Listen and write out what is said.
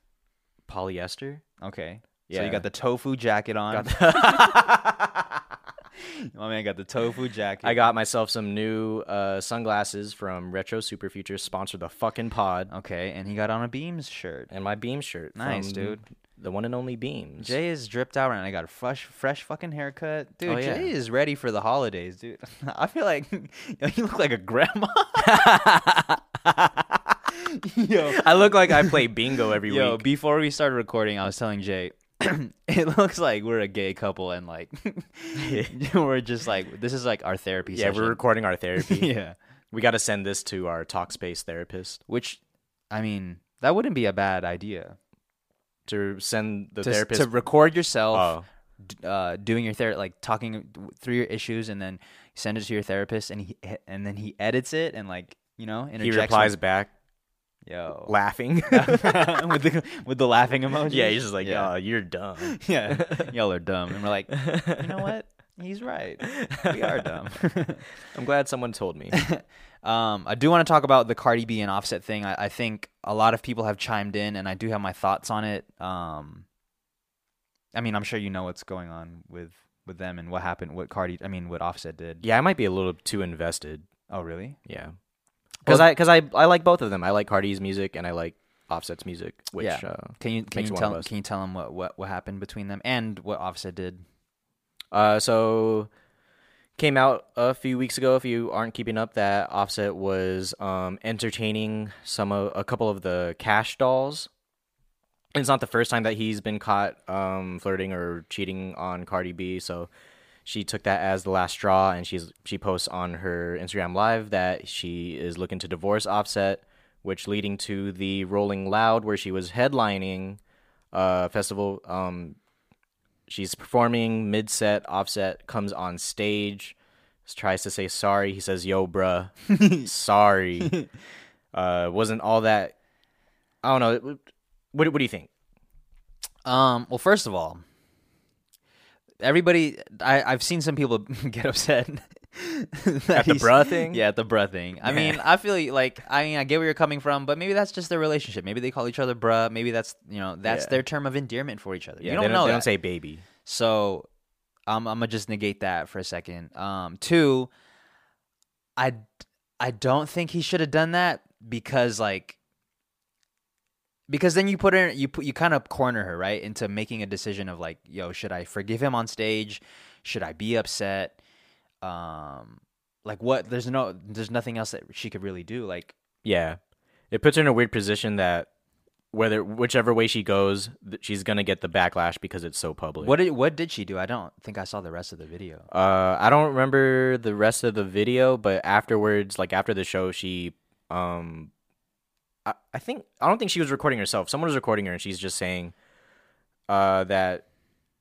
Polyester. Okay. So Yeah. you got the tofu jacket on. My man got the tofu jacket. I got myself some new uh, sunglasses from Retro Super Future, sponsored the fucking pod, okay, and he got on a Beams shirt. and my Beam shirt. Nice, from dude. The one and only Beams. Jay is dripped out right now. I got a fresh, fresh fucking haircut, dude. Oh, yeah. Jay is ready for the holidays, dude. I feel like you look like a grandma. yo, I look like I play bingo every yo. week. Before we started recording, I was telling Jay, it looks like we're a gay couple, and like we're just like this is like our therapy. Yeah, we're session. recording our therapy. yeah. We got to send this to our Talkspace therapist Which, I mean, that wouldn't be a bad idea. to send the To, s- therapist. to record yourself Oh. d uh, doing your therapy, like talking through your issues, and then send it to your therapist, and he and then he edits it, and like you know, he interjects replies with, back, "Yo," laughing. with Oh. the with the laughing emoji. yeah, he's just like, yeah, "Aw, you're dumb." yeah, y'all are dumb, and we're like, you know what? He's right. We are dumb. I'm glad someone told me. Um, I do want to talk about the Cardi B and Offset thing. I, I think a lot of people have chimed in, and I do have my thoughts on it. Um, I mean, I'm sure you know what's going on with with them and what happened, what Cardi, I mean, what Offset did. yeah, I might be a little too invested. Oh, really? Yeah. because I because I I like both of them. I like Cardi's music and I like Offset's music. Which Yeah. uh, Can you can Makes you one of tell us. can you tell them what, what what happened between them and what Offset did? Uh, so came out a few weeks ago. If you aren't keeping up, that Offset was um, entertaining some of a couple of the Cash dolls. And It's not the first time that he's been caught um, flirting or cheating on Cardi B. So she took that as the last straw, and she's she posts on her Instagram Live that she is looking to divorce Offset, which leading to the Rolling Loud where she was headlining uh, festival um, She's performing mid set. Offset comes on stage, s- tries to say sorry. He says, "Yo, bruh, sorry." Uh, wasn't all that? I don't know. It- What What do you think? Um, well, first of all, everybody, I, I've seen some people get upset At the bruh thing? Yeah, at the bruh thing. I mean, I feel you- like I mean, I get where you're coming from, but maybe that's just their relationship. Maybe they call each other bruh. Maybe that's you know that's Yeah. their term of endearment for each other. you they don't, know. They that. don't say baby. So I'm I'm gonna just negate that for a second. Um, two, I I don't think he should have done that because like because then you put her you put you kind of corner her right into making a decision of like yo should I forgive him on stage should I be upset um like what there's no there's nothing else that she could really do like Yeah, it puts her in a weird position that whether whichever way she goes, th- she's gonna get the backlash because it's so public. what did what did she do I don't think I saw the rest of the video Uh, I don't remember the rest of the video, but afterwards, like after the show, she, um, I, I think I don't think she was recording herself. Someone was recording her, and she's just saying, uh, that